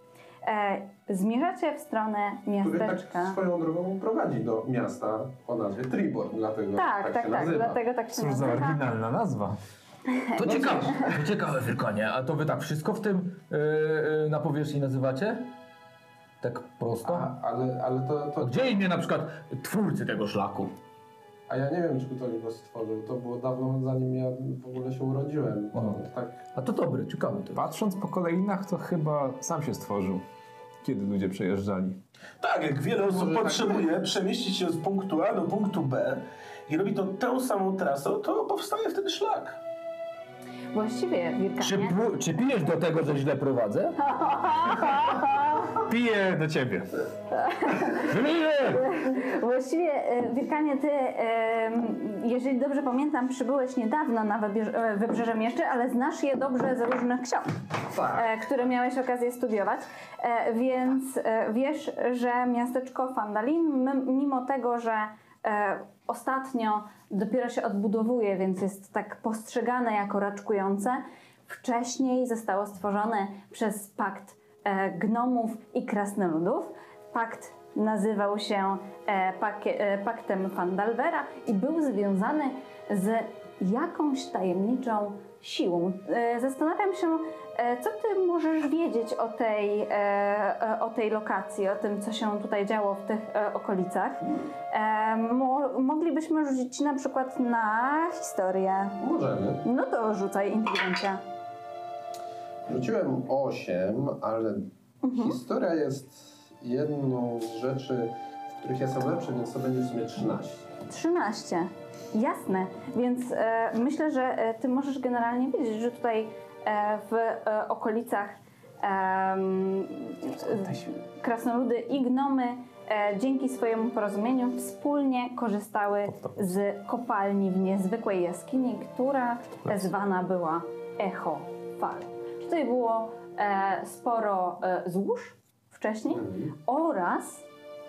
E, zmierzacie w stronę Który miasteczka. tak swoją drogą prowadzi do miasta o nazwie Tribor, dlatego tak, tak, się tak, nazywa. dlatego tak się Cóż za nazywa. oryginalna nazwa. To ciekawe, to ciekawe Wyrkonie. A to wy tak wszystko w tym e, e, na powierzchni nazywacie? Tak prosto? A, ale, ale to, To to... Gdzie imię na przykład twórcy tego szlaku? A ja nie wiem, czy to go stworzył. To było dawno, zanim ja w ogóle się urodziłem. To, O. tak, A to dobry, ciekawy to. Patrząc po kolejnach, to chyba sam się stworzył, kiedy ludzie przejeżdżali. Tak, jak wiele osób Może tak potrzebuje przemieścić się z punktu A do punktu B i robi to tą samą trasą, to powstaje wtedy szlak. Właściwie, Czy, Wilkanie, pu- czy pijesz do tego, że źle prowadzę? Piję do ciebie. Piję! Właściwie, e, Wilkanie, ty, e, jeżeli dobrze pamiętam, przybyłeś niedawno na wybierz- e, Wybrzeże Mieszczy, ale znasz je dobrze z różnych ksiąg, e, które miałeś okazję studiować, e, więc e, wiesz, że miasteczko Fandalin, m- mimo tego, że e, ostatnio dopiero się odbudowuje, więc jest tak postrzegane jako raczkujące, wcześniej zostało stworzone przez pakt e, gnomów i krasnoludów, Pakt nazywał się e, pakie, e, Paktem Fandalwera i był związany z jakąś tajemniczą siłą. E, zastanawiam się, e, co ty możesz wiedzieć o tej, e, e, o tej lokacji, o tym, co się tutaj działo w tych e, okolicach. E, mo, moglibyśmy rzucić na przykład na historię. możemy. No to rzucaj inteligencja. Rzuciłem 8, ale Mhm. historia jest jedną z rzeczy, w których ja jestem lepszy, więc to będzie w sumie 13. 13. Jasne, więc e, myślę, że e, ty możesz generalnie wiedzieć, że tutaj e, w e, okolicach em, e, krasnoludy i gnomy e, dzięki swojemu porozumieniu wspólnie korzystały z kopalni w niezwykłej jaskini, która zwana była Echo Fal. Tutaj było e, sporo e, złóż wcześniej, oraz